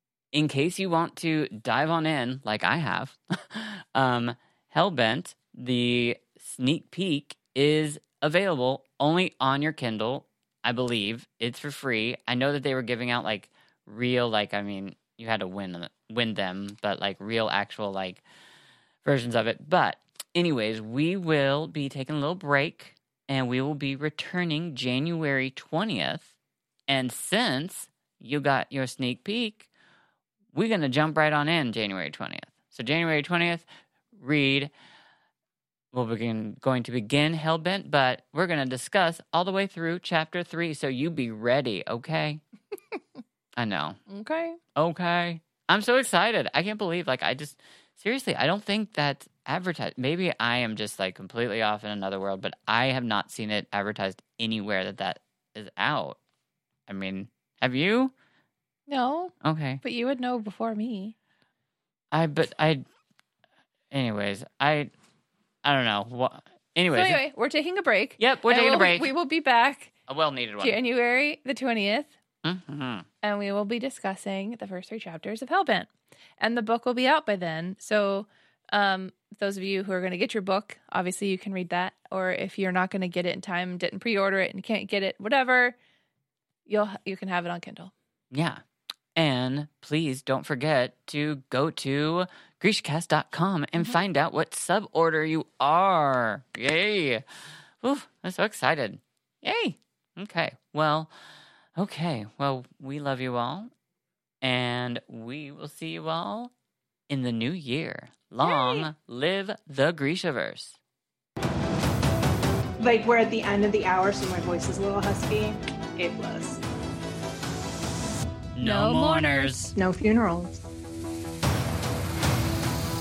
in case you want to dive on in like I have, um, Hellbent, the sneak peek, is available only on your Kindle, I believe. It's for free. I know that they were giving out like real, like, I mean, you had to win, win them, but like real, actual, like versions of it. But, anyways, we will be taking a little break and we will be returning January 20th. And since you got your sneak peek, we're going to jump right on in January 20th. So, January 20th, read. We'll begin going to begin Hellbent, but we're going to discuss all the way through chapter three. So, you be ready, okay? I know. Okay. Okay. I'm so excited. I can't believe, like, I just seriously, I don't think that's advertised. Maybe I am just like completely off in another world, but I have not seen it advertised anywhere that that is out. I mean, have you? No, Okay. but you would know before me. I but I. Anyways, I I don't know. Wha- Anyways, so anyway, we're taking a break. yep, we're And taking a we'll- break. We will be back a well needed one. January the twentieth, hmm and we will be discussing the first three chapters of Hellbent, and the book will be out by then. So, um, those of you who are going to get your book, obviously you can read that, or if you're not going to get it in time, didn't pre-order it, and can't get it, whatever, you'll you can have it on Kindle. Yeah. And please don't forget to go to GrishCast.com and Mhm. find out what suborder you are. Yay. Oof, I'm so excited. Yay. Okay. Well, okay. Well, we love you all. And we will see you all in the new year. Long live the Grishaverse. Like we're at the end of the hour, so my voice is a little husky. A plus. No mourners. No funerals.